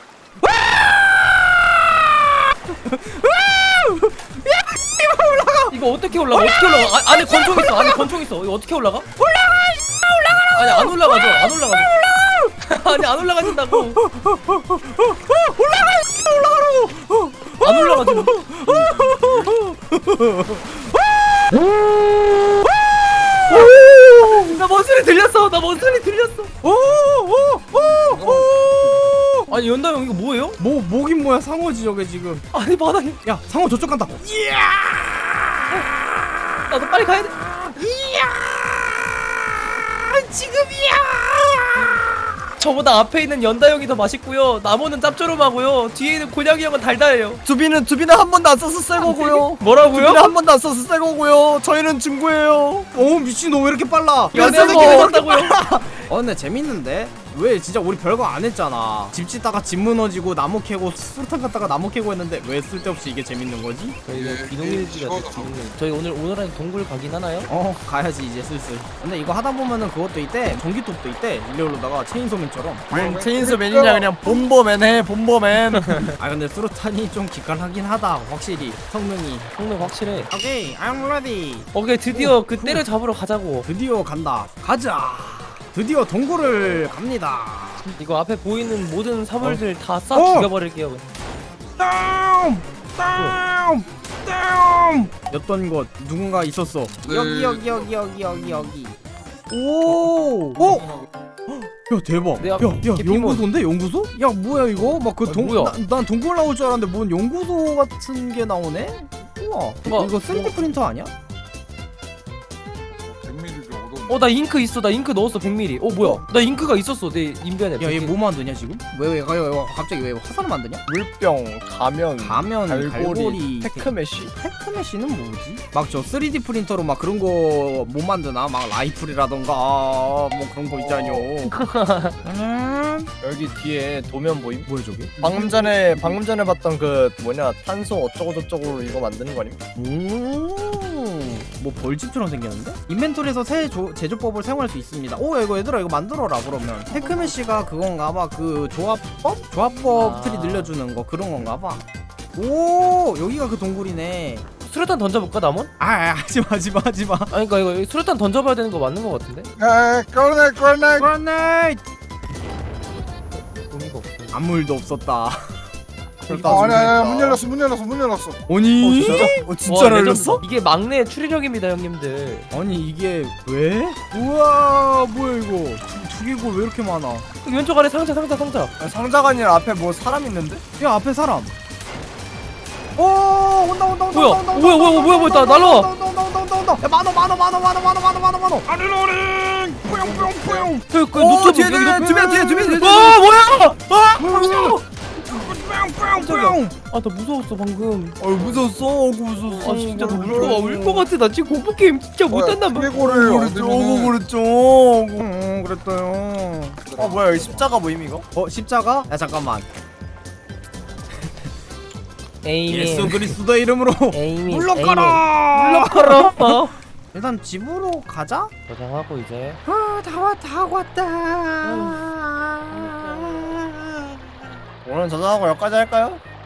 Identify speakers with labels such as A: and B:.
A: 이거 어떻게 올라가? 어떻게 올라가? 아, 안에 권총 있어 안에 권총 있어. 이거 어떻게 올라가? 올라가 올라가 아니 안 올라가죠 안 올라가죠. 아니 안 올라가진다고 안 올라가죠 나뭔 소리 들렸어? 나 뭔 소리 들렸어?
B: 오오오오!
A: 아니 연다 형 이거 뭐예요?
B: 뭐 뭐긴 뭐야 상어지 저게 지금.
A: 아니 바닥에
B: 야 상어 저쪽 간다.
A: 나도 빨리 가야 돼.
B: 지금이야
A: 저보다 앞에 있는 연다 형이 더 맛있고요 나무는 짭조름하고요 뒤에 있는 곤양이 형은 달달해요
C: 두비는 두비는 한 번도 안 써서 새 거고요.
A: 뭐라고요?
C: 두비는 한 번도 안 써서 새 거고요. 저희는 중고예요.
B: 오 미친 너 왜 이렇게 빨라
A: 연애 뭐 한다고요?
B: 어 근데 재밌는데? 왜 진짜 우리 별거 안 했잖아. 집 짓다가 집 무너지고 나무 캐고 수류탄 갔다가 나무 캐고 했는데 왜 쓸데없이 이게 재밌는 거지?
A: 저희가
D: 예,
A: 비동일지가
D: 예,
A: 비동일. 저희 오늘 오늘은 동굴 가긴 하나요?
B: 어 가야지 이제 슬슬. 근데 이거 하다 보면은 그것도 있대. 전기톱도 있대. 일렬로다가 체인소맨처럼.
C: 뭔 체인소맨이냐 그냥 본버맨 해 본버맨.
B: 아 근데 수류탄이 좀 기깔하긴 하다 확실히. 성능이.
A: 성능 확실해.
B: 오케이 I'm ready.
A: 오케이 드디어 그 때려 잡으러 가자고.
B: 드디어 간다. 가자 드디어 동굴을 갑니다
A: 이거 앞에 보이는 모든 사물들 다 싹
B: 어.
A: 죽여버릴게요.
B: 다음 다음 다음 였던 곳 누군가 있었어
D: 네.
B: 여기 여기 여기 여기 여기 여기 오 오! 야 대박 내야 야. 연구소인데 연구소? 야 뭐야 이거 막 그
A: 아,
B: 동
A: 뭐야?
B: 나- 난 동굴 나올 줄 알았는데 뭔 연구소 같은 게 나오네? 우와
A: 뭐,
B: 이거 3D
A: 뭐.
B: 프린터 아니야?
D: 100ml 얻어.
A: 어나 잉크 있어. 나 잉크 넣었어 100ml. 어 뭐야? 나 잉크가 있었어 내 인변에.
B: 야 얘 뭐 만드냐 지금? 왜 왜 왜, 왜, 갑자기 왜 화살을 만드냐?
C: 물병 가면
B: 가면
C: 갈고리,
B: 갈고리
C: 테크메시
B: 테크메시는 뭐지? 막 저 3D 프린터로 막 그런 거 못 만드나? 막 라이플이라던가 뭐 그런 거 있잖요. 음,
C: 여기 뒤에 도면 보임?
B: 뭐야 저게?
C: 방금 전에 방금 전에 봤던 그 뭐냐 탄소 어쩌고 저쩌고 이거 만드는 거 아님?
B: 오, 뭐 벌집처럼 생겼는데? 인벤토리에서 새 조, 제조법을 사용할 수 있습니다. 오, 야, 이거 얘들아 이거 만들어라 그러면. 테크메시가 그건가 봐. 그 조합법? 조합법
A: 아.
B: 트리 늘려주는 거 그런 건가 봐. 오, 여기가 그 동굴이네.
A: 수류탄 던져볼까 남원?
B: 아, 아 하지마, 하지마, 하지마.
A: 아니 그니까 이거 수류탄 던져봐야 되는 거 맞는 거 같은데?
D: 야, 꺼내, 꺼내.
B: 그렇네.
A: 의미가 없어.
B: 아무 일도 없었다.
D: 아, 아니, 아니, 문 열렸어, 문 열렸어, 문 열렸어.
B: 아니,
C: 어 진짜
A: 와,
C: 열렸어?
A: 이게 막내 추리력입니다 형님들.
B: 아니 이게 왜? 우와, 뭐야 이거? 두개골 왜 이렇게 많아?
A: 왼쪽 아래 상자 상자 상자.
C: 아, 상자가 아니라 앞에 뭐 사람 있는데?
B: 야 앞에 사람. 오 온다 온다 온다
A: 뭐야?
B: 온다 온다
A: 뭐야,
B: 온다,
A: 뭐야,
B: 온다,
A: 뭐야, 뭐야, 나 날라와.
B: 온다 온다 온다 온다 온다 야 만원 만원 만원 만원 만원 만원 만원 만원 아르로링 뿌용 뿌용 뿌용
A: 그, 그
C: 오
A: 노트
C: 뒤에 뒤에 뒤에 뒤에 뒤에 뒤에
A: 와 뭐야? 아!
B: 뿌용 뿌용뿌용
A: 아나 무서웠어 방금.
C: 어 무서웠어 어 무서웠어
A: 아 진짜 나 울거 울거 같아. 나 지금 공포 게임 진짜 못 한단 말이야.
D: 두개골을
C: 그랬죠
D: 얻으면은
C: 그랬죠
B: 음 그랬어요
C: 어 뭐야 여기 십자가 모임 이거?
B: 어 십자가? 야 잠깐만
A: 에이미.
B: 예수 그리스도의 이름으로
A: 에이미.
B: 물러가라
A: 물러가라. 어?
B: 일단 집으로 가자
A: 저장하고 이제
B: 아다 왔다 하고 왔다
C: 오늘 저장하고 여기까지 할까요?